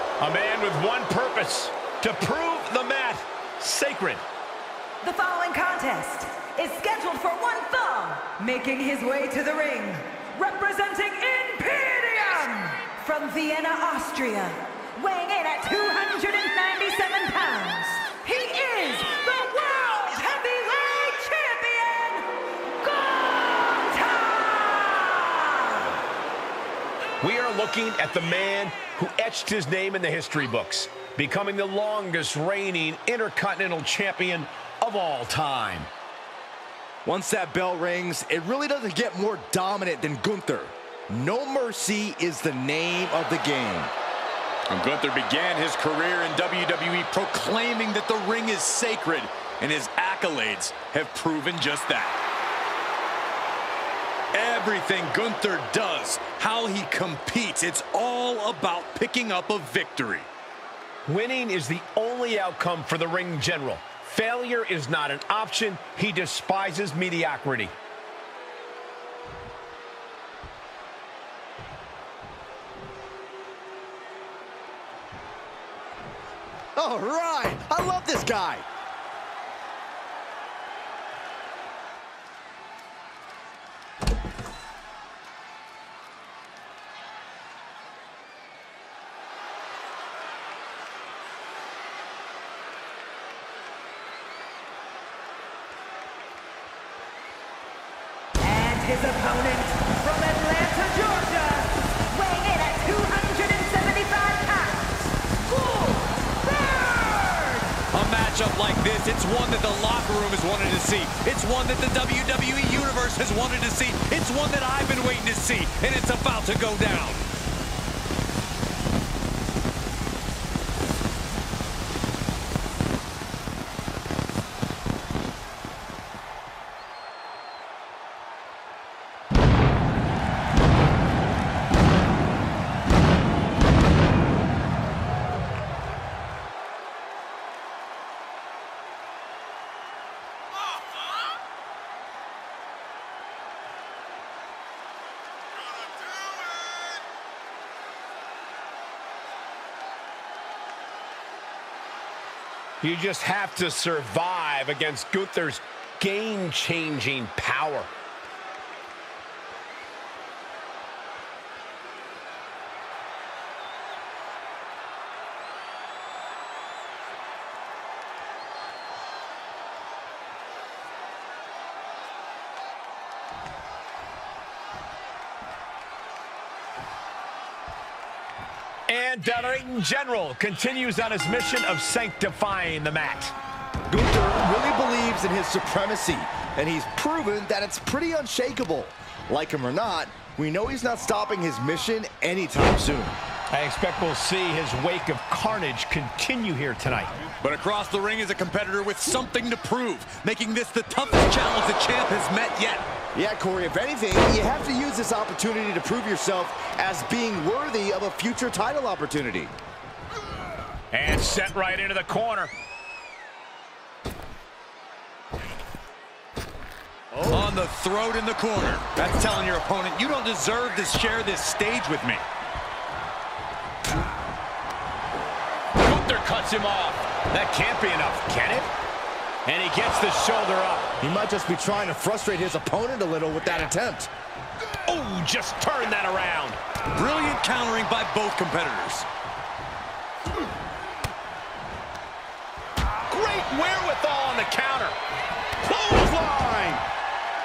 A man with one purpose, to prove the mat sacred. The following contest is scheduled for one fall, making his way to the ring, representing Imperium from Vienna, Austria, weighing in at 297 We are looking at the man who etched his name in the history books, becoming the longest reigning Intercontinental Champion of all time. Once that bell rings, it really doesn't get more dominant than Gunther. No Mercy is the name of the game. And Gunther began his career in WWE proclaiming that the ring is sacred, and his accolades have proven just that. Everything Gunther does, how he competes, it's all about picking up a victory. Winning is the only outcome for the ring general. Failure is not an option. He despises mediocrity. All right, I love this guy. And his opponent from Atlanta, Georgia, weighing in at 275 pounds! A matchup like this, it's one that the locker room has wanted to see. It's one that the WWE Universe has wanted to see. It's one that I've been waiting to see, and it's about to go down. You just have to survive against Gunther's game-changing power. And the ring general continues on his mission of sanctifying the mat. Gunther really believes in his supremacy, and he's proven that it's pretty unshakable. Like him or not, we know he's not stopping his mission anytime soon. I expect we'll see his wake of carnage continue here tonight. But across the ring is a competitor with something to prove, making this the toughest challenge the champ has met yet. Yeah, Corey, if anything, you have to use this opportunity to prove yourself as being worthy of a future title opportunity. And sent right into the corner. On the throat in the corner. That's telling your opponent, you don't deserve to share this stage with me. Gunther cuts him off. That can't be enough, can it? And he gets the shoulder up. He might just be trying to frustrate his opponent a little with that attempt. Oh, just turn that around. Brilliant countering by both competitors. Great wherewithal on the counter.